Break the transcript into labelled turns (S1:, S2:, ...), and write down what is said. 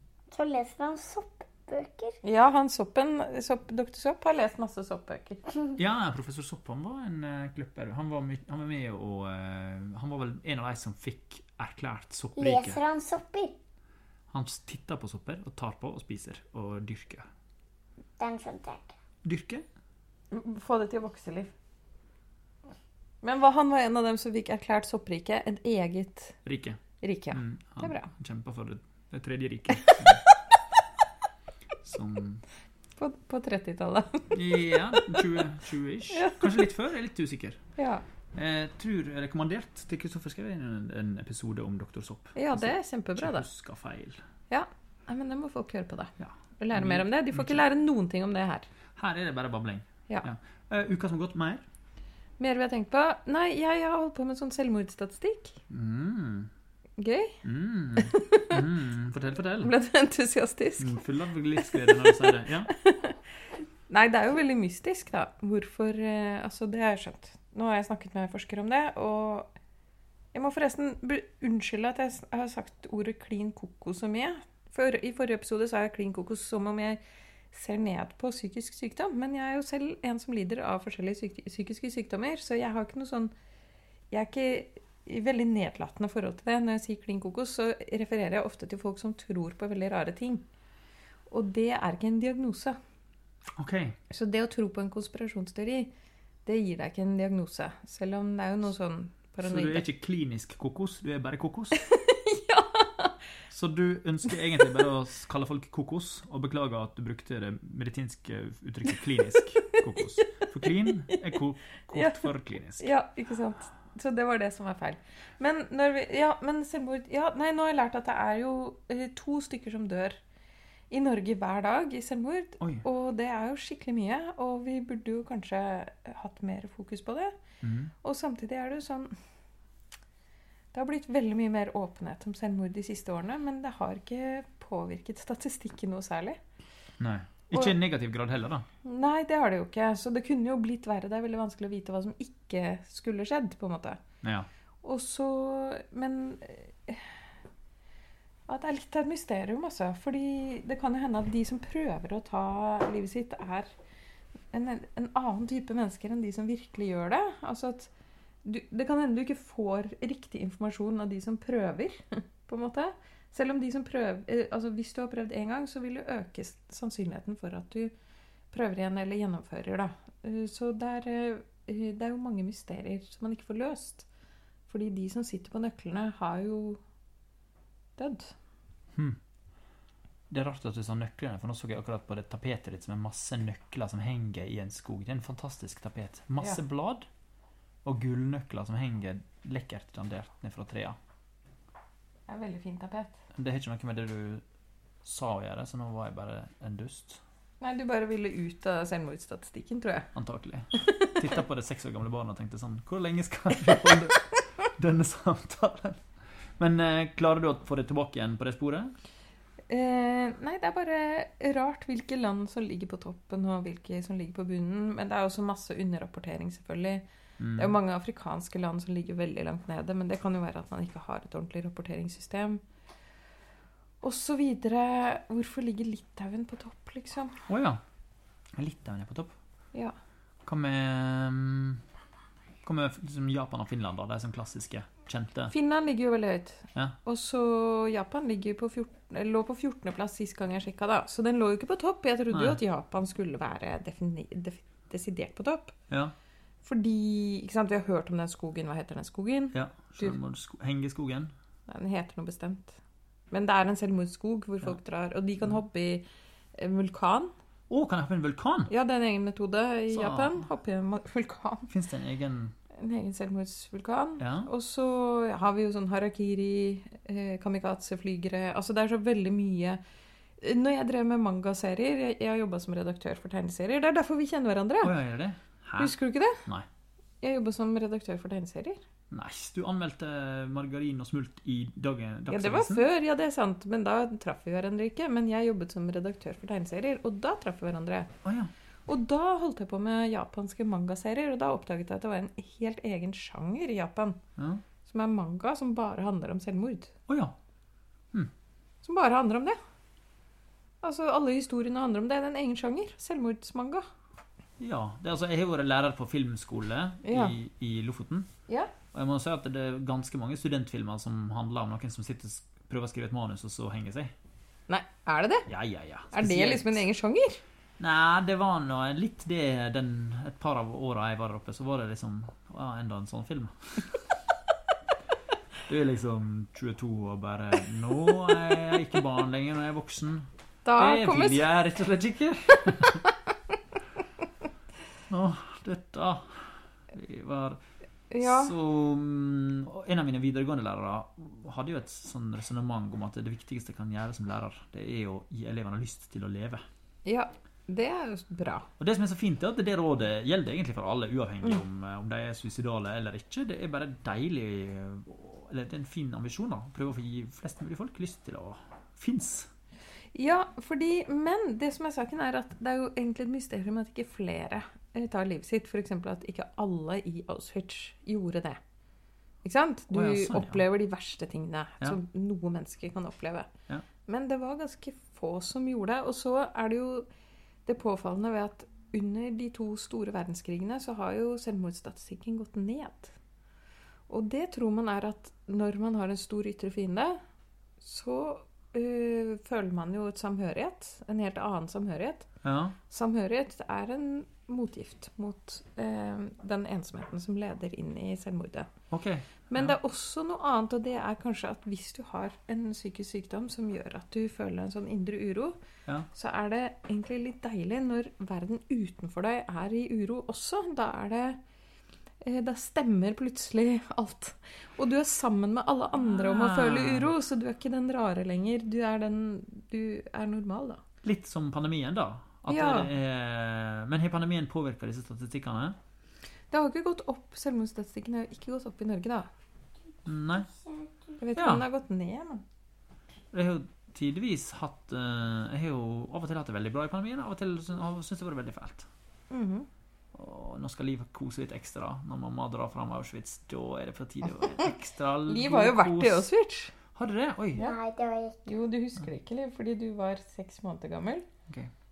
S1: Så leser han soppbøker.
S2: Ja, han soppen, sopp, Dr. Sopp har lest masse soppbøker.
S3: Ja, professor Sopp han var en eh, kløpper. Han var, my- han var med og eh, Han var vel en av de som fikk erklært soppriket.
S1: Leser han sopper?
S3: Han titter på sopper og tar på og spiser og dyrker.
S1: Den skjønte jeg ikke.
S3: Dyrker?
S2: Få det til å vokse liv. Men hva, han var en av dem som fikk erklært soppriket et eget
S3: Rike.
S2: rike.
S3: Mm,
S2: det er bra.
S3: Han kjempa for det, det tredje riket. Som
S2: På, på 30-tallet.
S3: Ja, 20-ish. Kanskje litt før? Jeg er litt usikker.
S2: Ja.
S3: Jeg tror jeg rekommandert til Kristoffer skrev inn en, en episode om Dr. Sopp.
S2: Ja, det er kjempebra, da.
S3: Huska feil.
S2: Nei, men det må folk høre på, da.
S3: Ja. Mm.
S2: Og lære mer om det. De får ikke lære noen ting om det her.
S3: Her er det bare babling.
S2: Ja.
S3: Eh, uka som har gått mer.
S2: Mer vi har tenkt på Nei, jeg har holdt på med sånn selvmordsstatistikk.
S3: Mm.
S2: Gøy.
S3: Mm. Mm. Fortell, fortell.
S2: Ble du entusiastisk?
S3: Mm, Full av livsglede når du sier det. Ja.
S2: Nei, det er jo veldig mystisk, da. Hvorfor eh, Altså, det har jeg skjønt. Nå har jeg snakket med en forsker om det, og jeg må forresten be- unnskylde at jeg s- har sagt ordet klin koko så mye. For I forrige episode sa jeg klin koko som om jeg ser ned på psykisk sykdom. Men jeg er jo selv en som lider av forskjellige syk psykiske sykdommer, så jeg har ikke noe sånn Jeg er ikke i veldig nedlatende forhold til det. Når jeg sier klin kokos, så refererer jeg ofte til folk som tror på veldig rare ting. Og det er ikke en diagnose.
S3: OK.
S2: Så det å tro på en konspirasjonsteori, det gir deg ikke en diagnose. Selv om det er jo noe sånn
S3: Så du er
S2: paranoid.
S3: ikke klinisk kokos, du er bare kokos?
S2: Ja!
S3: Så du ønsker egentlig bare å s- kalle folk kokos, og beklage at du brukte det medisinske uttrykket klinisk kokos. For klin er ko
S2: Ja.
S3: kort for klinisk.
S2: Ja, ikke sant. Så det var det som var feil. Men, når vi, ja, men selvmord ja, Nei, nå har jeg lært at det er jo eh, to stykker som dør i Norge hver dag i selvmord.
S3: Oi.
S2: Og det er jo skikkelig mye. Og vi burde jo kanskje hatt mer fokus på det.
S3: Mhm.
S2: Og samtidig er det jo sånn Det har blitt veldig mye mer åpenhet om selvmord de siste årene, men det har ikke påvirket statistikken noe særlig.
S3: Nei. Ikke i negativ grad heller, da.
S2: Nei, det har det jo ikke. Så det kunne jo blitt verre. Det er veldig vanskelig å vite hva som ikke skulle skjedd, på en måte.
S3: Ja.
S2: Og så Men eh, ja, det er litt av et mysterium, altså. Fordi det kan jo hende at de som prøver å ta livet sitt, er en, en annen type mennesker enn de som virkelig gjør det. Altså at du, Det kan hende du ikke får riktig informasjon av de som prøver, på en måte. Selv om de som prøver eh, Altså hvis du har prøvd én gang, så vil det øke s- sannsynligheten for at du prøver igjen eller gjennomfører, da. Eh, Så det er, eh, det er jo mange mysterier som man ikke får løst. Fordi de som sitter på nøklene, har jo dødd.
S3: Det er rart at du sa nøklene, for nå så jeg akkurat på det tapetet ditt som er masse nøkler som henger i en skog. Det er en fantastisk tapet. Masse
S2: Ja.
S3: blad og gullnøkler som henger lekkert dandert ned fra trærne.
S2: Det er veldig fint tapet.
S3: Det har ikke noe med det du sa å gjøre, så nå var jeg bare en dust.
S2: Nei, du bare ville ut av selvmordsstatistikken, tror jeg.
S3: Antakelig. Titta på det seks år gamle barnet og tenkte sånn Hvor lenge skal vi holde denne samtalen? Men eh, klarer du å få det tilbake igjen på det sporet?
S2: Eh, nei, det er bare rart hvilke land som ligger på toppen, og hvilke som ligger på bunnen. Men det er også masse underrapportering, selvfølgelig. Det
S3: Mm.
S2: er jo mange afrikanske land som ligger veldig langt nede, men det kan jo være at man ikke har et ordentlig rapporteringssystem. Og så videre. Hvorfor ligger Litauen på topp, liksom?
S3: Å ja. Litauen er på topp.
S2: Ja.
S3: Hva med mm, Hva med liksom Japan og Finland, da? De som klassiske, kjente?
S2: Finland ligger jo veldig høyt.
S3: Ja.
S2: Og så Japan ligger på 14, eller lå på 14. plass sist gang jeg sjekka, da. Så den lå jo ikke på topp. Jeg trodde
S3: Nei.
S2: jo at Japan skulle være defini- def desidert på topp.
S3: Ja.
S2: Fordi ikke sant, Vi har hørt om den skogen. Hva heter den skogen?
S3: ja. Selvmordssko- Hengeskogen?
S2: Nei, Den heter noe bestemt. Men det er en selvmordsskog hvor folk drar. Og de kan hoppe i en vulkan.
S3: Å, kan jeg hoppe i en vulkan?
S2: Ja, det er en egen metode i
S3: Så-
S2: Japan. Hoppe i en ma- vulkan.
S3: Fins det en egen
S2: En egen selvmordsvulkan.
S3: Ja.
S2: Og så har vi jo sånn harakiri, eh, kamikaze-flygere Altså det er så veldig mye Når jeg drev med mangaserier Jeg, jeg har jobba som redaktør for tegneserier. Det er derfor vi kjenner hverandre.
S3: Å ja, gjør det? Hæ?
S2: Husker du ikke det?
S3: Nei.
S2: Jeg jobba som redaktør for tegneserier.
S3: Nei, du anmeldte margarin og smult i eh, dagen,
S2: Ja, det var før, ja, det er sant. Men da traff vi hverandre ikke. Men jeg jobbet som redaktør for tegneserier, og da traff vi hverandre.
S3: Å ja.
S2: Og da holdt jeg på med japanske mangaserier, og da oppdaget jeg at det var en helt egen sjanger i Japan.
S3: ja.
S2: Som er manga som bare handler om selvmord.
S3: Å ja.
S2: Som bare handler om det. Altså, Alle historiene handler om det. Det er en egen sjanger. Selvmordsmanga.
S3: Ja. Det, er altså, jeg har vært lærer på filmskole
S2: Ja.
S3: i, i Lofoten.
S2: Ja.
S3: Og jeg må si at det er ganske mange studentfilmer som handler om noen som sitter og s- prøver å skrive et manus, og så henger seg.
S2: Nei, er det det?
S3: Ja, ja, ja.
S2: Er det
S3: Spesielt-
S2: liksom en egen sjanger?
S3: Nei, det var nå litt det den, et par av åra jeg var der oppe, så var det liksom ja, enda en sånn film. Du er liksom 22 og bare Nå er jeg ikke barn lenger, nå er jeg voksen.
S2: Da
S3: Det
S2: kommer
S3: vil jeg rett og slett ikke. Nå, dette Vi var
S2: Ja.
S3: Så mm, og En av mine videregående lærere hadde jo et sånn resonnement om at det viktigste jeg kan gjøre som lærer, det er å gi elevene lyst til å leve.
S2: ja. Det er jo bra.
S3: Og Det som er så fint, er at det rådet gjelder egentlig for alle, uavhengig om, eh, om de er suicidale eller ikke. Det er bare deilig eh, Eller det er en fin ambisjon. da, Prøve å få gi flest mulig folk lyst til å finnes.
S2: Ja, fordi, men det som er saken er at det er jo egentlig et mysterium at ikke flere eh, tar livet sitt. F.eks. at ikke alle i Auschwitz gjorde det. Ikke sant? Du
S3: Å ja, sånn, ja.
S2: opplever de verste tingene
S3: Ja.
S2: som noe menneske kan oppleve.
S3: Ja.
S2: Men det var ganske få som gjorde det. Og så er det jo det påfallende ved at under de to store verdenskrigene så har jo selvmordsstatistikken gått ned. Og det tror man er at når man har en stor ytre fiende, så øh, føler man jo et samhørighet. En helt annen samhørighet.
S3: Ja.
S2: Samhørighet er en motgift mot øh, den ensomheten som leder inn i selvmordet.
S3: Ok.
S2: Men
S3: Ja.
S2: det er også noe annet, og det er kanskje at hvis du har en psykisk sykdom som gjør at du føler en sånn indre uro,
S3: Ja.
S2: så er det egentlig litt deilig når verden utenfor deg er i uro også. Da er det eh, da stemmer plutselig alt. Og du er sammen med alle andre om å
S3: Ah.
S2: føle uro, så du er ikke den rare lenger. Du er den Du er normal, da.
S3: Litt som pandemien, da. At
S2: Ja.
S3: det er, men har pandemien påvirka disse statistikkene?
S2: Det har jo ikke gått opp, Selvmordsstatistikken har jo ikke gått opp i Norge, da.
S3: Nei.
S2: Jeg vet ikke
S3: Ja.
S2: om den har gått ned. Men.
S3: Jeg har jo tidvis hatt eh, Jeg har jo av og til hatt det veldig bra i pandemien, av og til syns det har vært veldig fælt.
S2: Mhm.
S3: Og nå skal Liv kose litt ekstra. Når mamma drar fram Auschwitz, da er det for tidlig å være ekstra
S2: Liv har jo vært i
S3: kos.
S2: Auschwitz.
S3: Har du det? Oi.
S2: Ja.
S1: Nei, det var ikke
S2: Jo, du husker det ikke, Liv, fordi du var seks måneder gammel.
S3: Ok.